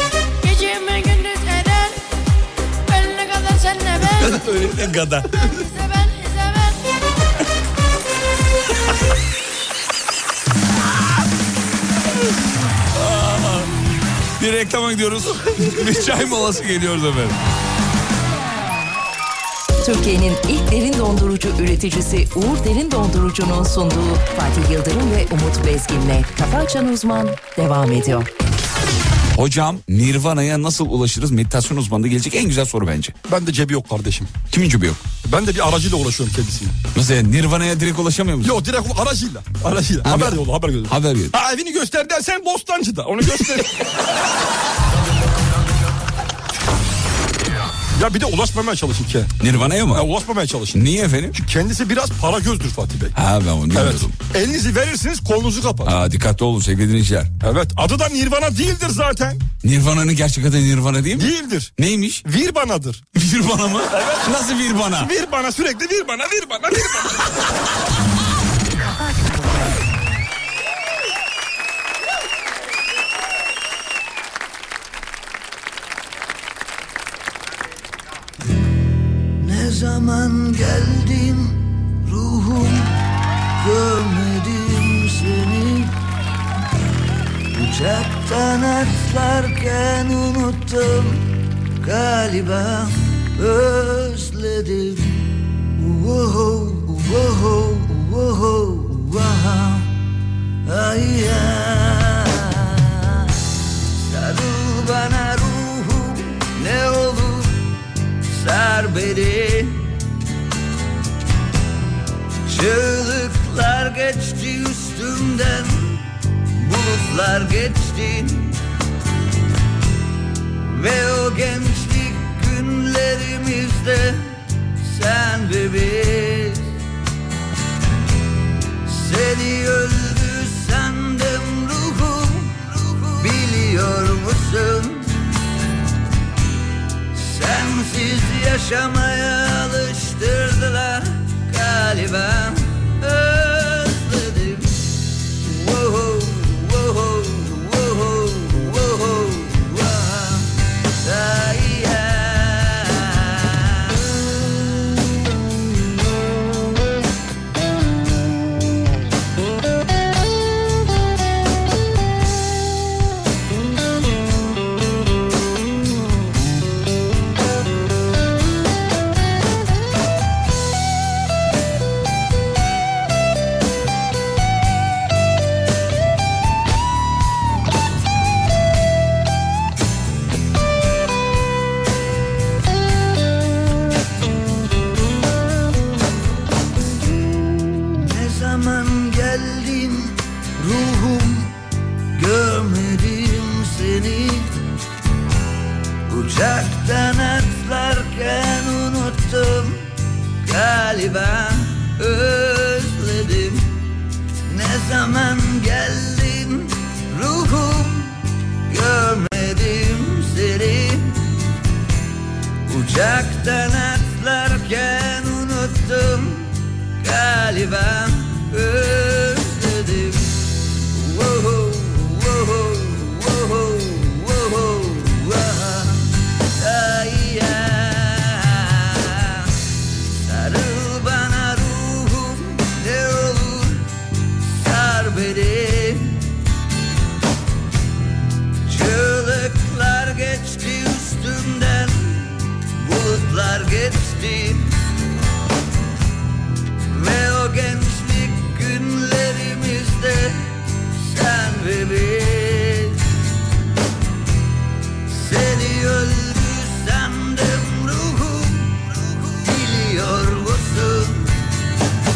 Geçimi gündüz eder Ölene kadar senle ben Öyle gada. İşte ben, işte ben Bir reklama gidiyoruz. Bir çay molası geliyoruz efendim. Türkiye'nin ilk derin dondurucu üreticisi Uğur Derin Dondurucu'nun sunduğu Fatih Yıldırım ve Umut Bezgin'le Kafa Açan Uzman devam ediyor. Hocam Nirvana'ya nasıl ulaşırız? Meditasyon uzmanında gelecek en güzel soru bence. Ben de cebi yok kardeşim. Kimin cebi yok? Ben de bir aracıyla uğraşıyorum kendisiyle. Mesela Nirvana'ya direkt ulaşamıyor musun? Yok direkt bu aracıyla. Aracıyla. haber yolu haber yolu. Haber verin. Ha evini göster dersen Bostancı'da. Onu göster. ya bir de ulaşmamaya çalışın ki. Nirvana'ya Ya mı? ulaşmamaya çalışın. Niye efendim? Kendisi biraz para gözdür Fatih Bey. Ha ben onu Evet. bilmiyordum. Elinizi verirsiniz kolunuzu kapar. Aa, dikkatli olun sevgili dinleyiciler. Evet. Adı da Nirvana değildir zaten. Nirvana'nın gerçek adı Nirvana değil mi? Değildir. Neymiş? Virbana'dır. Virvana mı? Nasıl Virvana? Virbana sürekli Virbana Virbana Virbana. Ne zaman geldin ruhum görmedim seni Uçaktan atlarken unuttum galiba özledim Uvoho, uvoho, uvoho, uvaha Ay ay. Sarıl bana ruhum ne olur sar beni Çığlıklar geçti üstümden Bulutlar geçti Ve o gençlik günlerimizde Sen ve biz Seni öldü sandım ruhum Biliyor musun? Sensiz yaşamaya alıştırdılar galiba özledim Woho, woho, woho, woho, woho. Ay, ay. Ne zaman geldin ruhum görmedim seni Uçaktan atlarken unuttum galiba özledim Ne zaman geldin ruhum görmedim seni Uçaktan atlarken unuttum galiba özledim Woho, woho, woho, woho, woho. Ay, ay. Sarıl bana ruhum ne olur sar beni Çığlıklar geçti üstümden Bulutlar geçti Ve o gençlik günlerimizde Sen ve biz Seni öldü sandım ruhum Biliyor musun